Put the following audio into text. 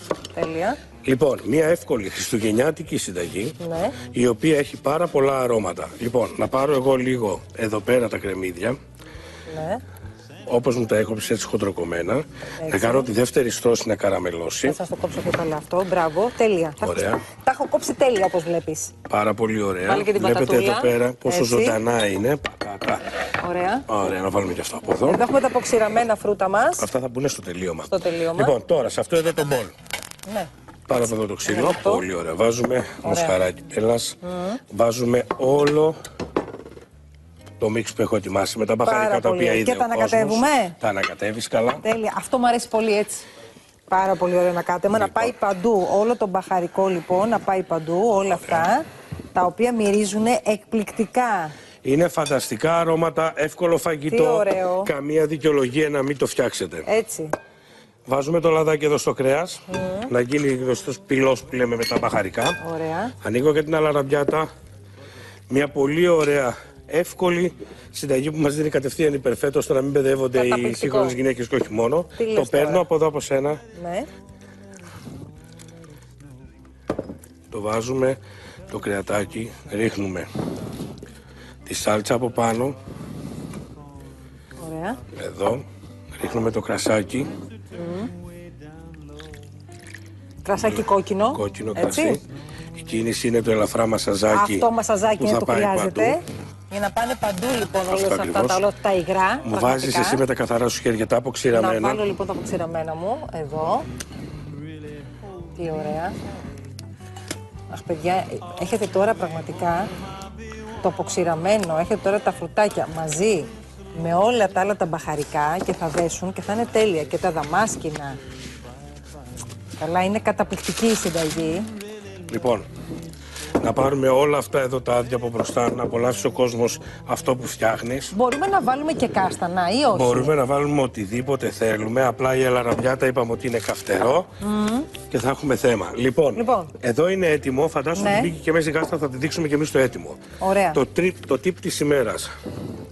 Τέλεια. Λοιπόν, μία εύκολη χριστουγεννιάτικη συνταγή, Ναι. η οποία έχει πάρα πολλά αρώματα. Λοιπόν, να πάρω εγώ λίγο εδώ πέρα τα κρεμμύδια. Ναι. όπως μου τα έκοψε έτσι χοντροκομμένα. Θα κάνω τη δεύτερη στρώση να καραμελώσει. Θα σας το κόψω και πάλι αυτό. Μπράβο, τέλεια. Τα έχω- Ωραία. Τα έχω κόψει τέλεια όπως βλέπεις. Πάρα πολύ ωραία. Βάλε και την Βλέπετε πατατούλα. εδώ πέρα πόσο Έτσι. ζωντανά είναι. Πα, πα, πα. Ωραία. Ωραία, να βάλουμε και αυτό από εδώ. Εδώ έχουμε τα αποξηραμένα φρούτα μας. Αυτά θα μπουν στο τελείωμα. Στο τελείωμα. Λοιπόν, τώρα σε αυτό εδώ το μπολ. Ναι. Πάρω από εδώ το ξύλο. Ένα λεπτό. Πολύ ωραία. Βάζουμε μοσχαράκι πέλας. Βάζουμε όλο το μίξ που έχω ετοιμάσει με τα μπαχαρικά τα πολύ οποία ωραία. είδε Και τα ο κόσμος. ανακατεύουμε; Τα ανακατεύεις καλά. Τέλεια. Αυτό μου αρέσει πολύ έτσι. Πάρα πολύ ωραίο να κάτεμα. Να πάει παντού. Όλο το μπαχαρικό λοιπόν να πάει παντού. Όλα αυτά. Τα οποία μυρίζουν εκπληκτικά. Είναι φανταστικά αρώματα, εύκολο φαγητό. Τι ωραίο. Καμία δικαιολογία να μην το φτιάξετε. Έτσι. Βάζουμε το λαδάκι εδώ στο κρέας. Να γίνει γνωστός πυλός που λέμε με τα μπαχαρικά. Ωραία. Ανοίγω και την αλαραμπιάτα. Μια πολύ ωραία, εύκολη συνταγή που μας δίνει κατευθείαν υπερφέτος ώστε να μην μπεδεύονται οι Καταπληκτικό. σύγχρονες γυναίκες και όχι μόνο. Τι λες το παίρνω τώρα. από εδώ από σένα, Ναι. το βάζουμε το κρεατάκι, ρίχνουμε τη σάλτσα από πάνω, Ωραία. εδώ, ρίχνουμε το κρασάκι, Κρασάκι κόκκινο. κόκκινο Έτσι. κρασί. Η κίνηση είναι το ελαφρά μασαζάκι. Αυτό μασαζάκι που είναι θα το πάει χρειάζεται. παντού. Για να πάνε παντού λοιπόν Αυτό όλα αυτά ακριβώς. τα, όλα τα υγρά. Μου πραγματικά. βάζεις εσύ με τα καθαρά σου χέρια τα Να αποξηραμένα. βάλω λοιπόν τα αποξηραμένα μου εδώ. Τι ωραία. Αχ παιδιά, έχετε τώρα πραγματικά το αποξηραμένο, έχετε τώρα τα φρουτάκια μαζί με όλα τα άλλα τα μπαχαρικά και θα δέσουν και θα είναι τέλεια και τα δαμάσκηνα. Καλά, είναι καταπληκτική η συνταγή. Λοιπόν, να πάρουμε όλα αυτά εδώ τα άδεια από μπροστά, να απολαύσει ο κόσμος αυτό που φτιάχνεις. Μπορούμε να βάλουμε και κάστανα ή όχι; Μπορούμε να βάλουμε οτιδήποτε θέλουμε. Απλά η αλαραμπιάτα είπαμε ότι είναι καυτερό και θα έχουμε θέμα. Λοιπόν, Λοιπόν. εδώ είναι έτοιμο. Φαντάζομαι Ναι. ότι μπήκε και μέσα η κάστα, θα τη δείξουμε και εμείς το έτοιμο. Ωραία. Το, τρι, το tip της ημέρας.